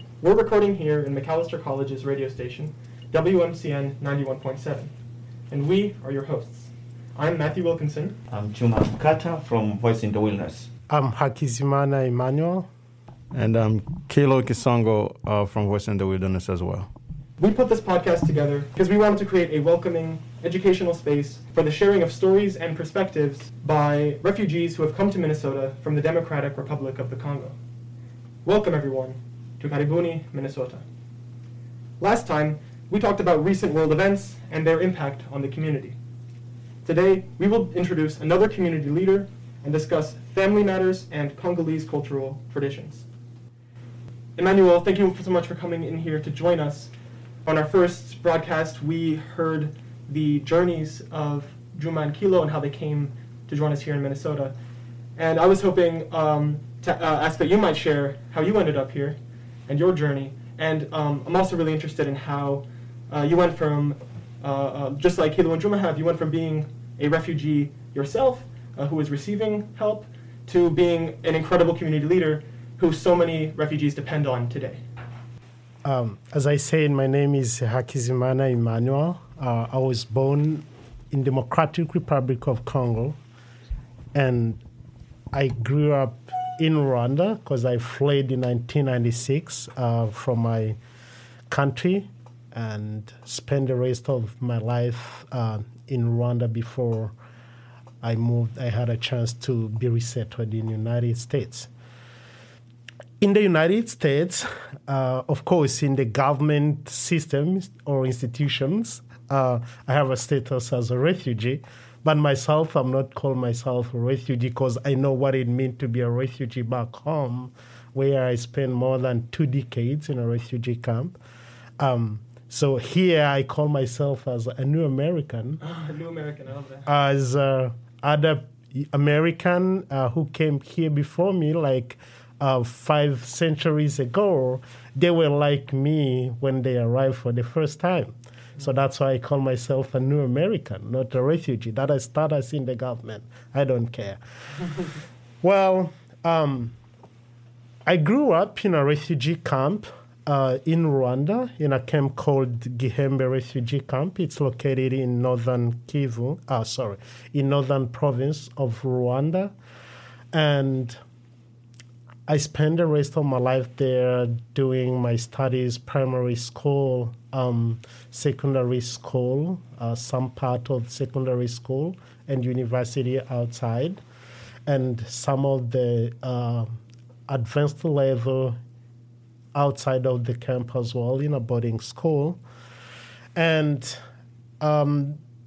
We're recording here in Macalester College's radio station, WMCN 91.7, and we are your hosts. I'm Matthew Wilkinson. I'm Juma Mkata from Voice in the Wilderness. I'm Hakizimana Emmanuel. And I'm Kilo Kisongo uh, from Voice in the Wilderness as well. We put this podcast together because we wanted to create a welcoming, educational space for the sharing of stories and perspectives by refugees who have come to Minnesota from the Democratic Republic of the Congo. Welcome, everyone, to Karibuni, Minnesota. Last time, we talked about recent world events and their impact on the community. Today, we will introduce another community leader and discuss family matters and Congolese cultural traditions. Emmanuel, thank you so much for coming in here to join us. On our first broadcast, we heard the journeys of Juma and Kilo and how they came to join us here in Minnesota. And I was hoping um, to uh, ask that you might share how you ended up here and your journey. And um, I'm also really interested in how uh, you went from, uh, uh just like Kilo and Juma have, you went from being a refugee yourself uh, who was receiving help to being an incredible community leader who so many refugees depend on today? Um, as I said, my name is Hakizimana Emmanuel. Uh, I was born in Democratic Republic of Congo, and I grew up in Rwanda because I fled in 1996 uh, from my country and spent the rest of my life uh, in Rwanda before I moved. I had a chance to be resettled in the United States in the United States, uh, of course, in the government systems or institutions, uh, I have a status as a refugee. But myself, I'm not calling myself a refugee because I know what it means to be a refugee back home, where I spent more than two decades in a refugee camp. Um, so here I call myself as a new American. Oh, a new American, I love that. As uh, other American uh, who came here before me, like uh, five centuries ago, they were like me when they arrived for the first time. So that's why I call myself a new American, not a refugee. That I status in the government. I don't care. well, um, I grew up in a refugee camp uh, in Rwanda, in a camp called Gihembe Refugee Camp. It's located in northern Kivu, uh, sorry, in northern province of Rwanda. And I spent the rest of my life there doing my studies, primary school, um, secondary school, uh, some part of secondary school, and university outside, and some of the uh, advanced level outside of the camp as well in a boarding school. And um,